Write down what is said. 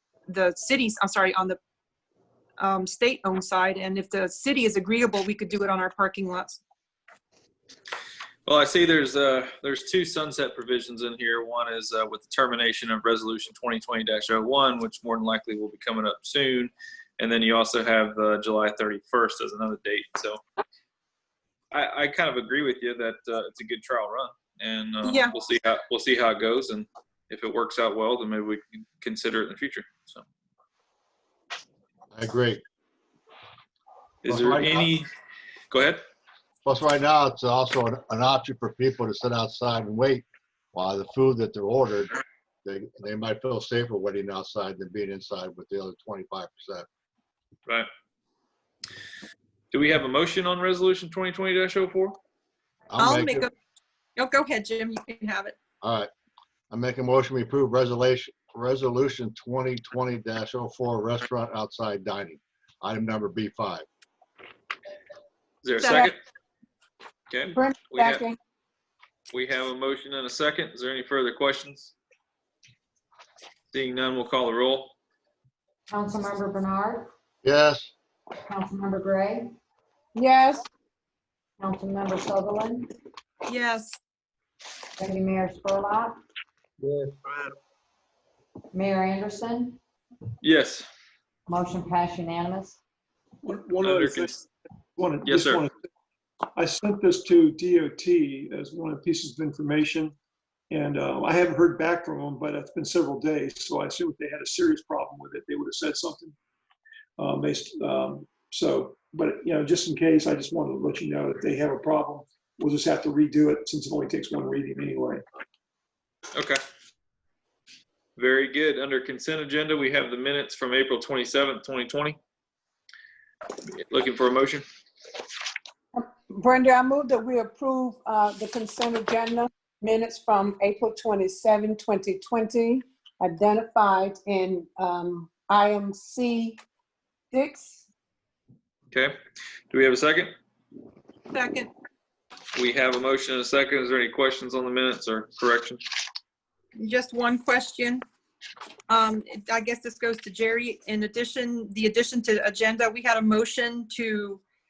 the city's, I'm sorry, on the um, state-owned side, and if the city is agreeable, we could do it on our parking lots. Well, I see there's, uh, there's two sunset provisions in here. One is, uh, with the termination of resolution twenty twenty oh one which more than likely will be coming up soon. And then you also have, uh, July thirty-first as another date. So I, I kind of agree with you that, uh, it's a good trial run and, uh, Yeah. we'll see how, we'll see how it goes. And if it works out well, then maybe we can consider it in the future. So I agree. is there Well, I- any, go ahead. Plus, right now, it's also an, an option for people to sit outside and wait while the food that they're ordered, they, they might feel safer waiting outside than being inside with the other twenty-five percent. Right. Do we have a motion on resolution twenty twenty oh 4 I'll make a, oh, go ahead, Jim, you can have it. All right. I make a motion, we approve resolution, resolution twenty twenty 4 restaurant outside dining. Item number B five. Is there a second? Second. Okay, Brent we have, second. we have a motion and a second. Is there any further questions? Seeing none, we'll call the roll. Councilmember Bernard, Yes, Councilmember Gray, Yes, Councilmember Sutherland, Yes, Deputy Mayor Spurlock. Mayor Anderson, Yes, motion passed unanimous. One one Under other con- thing. One- Yes, just sir. one- I sent this to DOT as one of the pieces of information, and uh, I haven't heard back from them, but it's been several days, so I assume if they had a serious problem with it, they would have said something. Um, They, s- um, so, but, you know, just in case, I just wanted to let you know if they have a problem, we'll just have to redo it since it only takes one reading anyway. okay. Very good. Under consent agenda, we have the minutes from April twenty-seventh, twenty twenty. Looking for a motion? Brenda, I move that we approve uh, the consent agenda minutes from April 27, 2020, identified in um, IMC 6. Okay. Do we have a second? second, We have a motion and a second. Is there any questions on the minutes or correction? just one question. Um, it- I guess this goes to Jerry. In addition, the addition to agenda, we had a motion to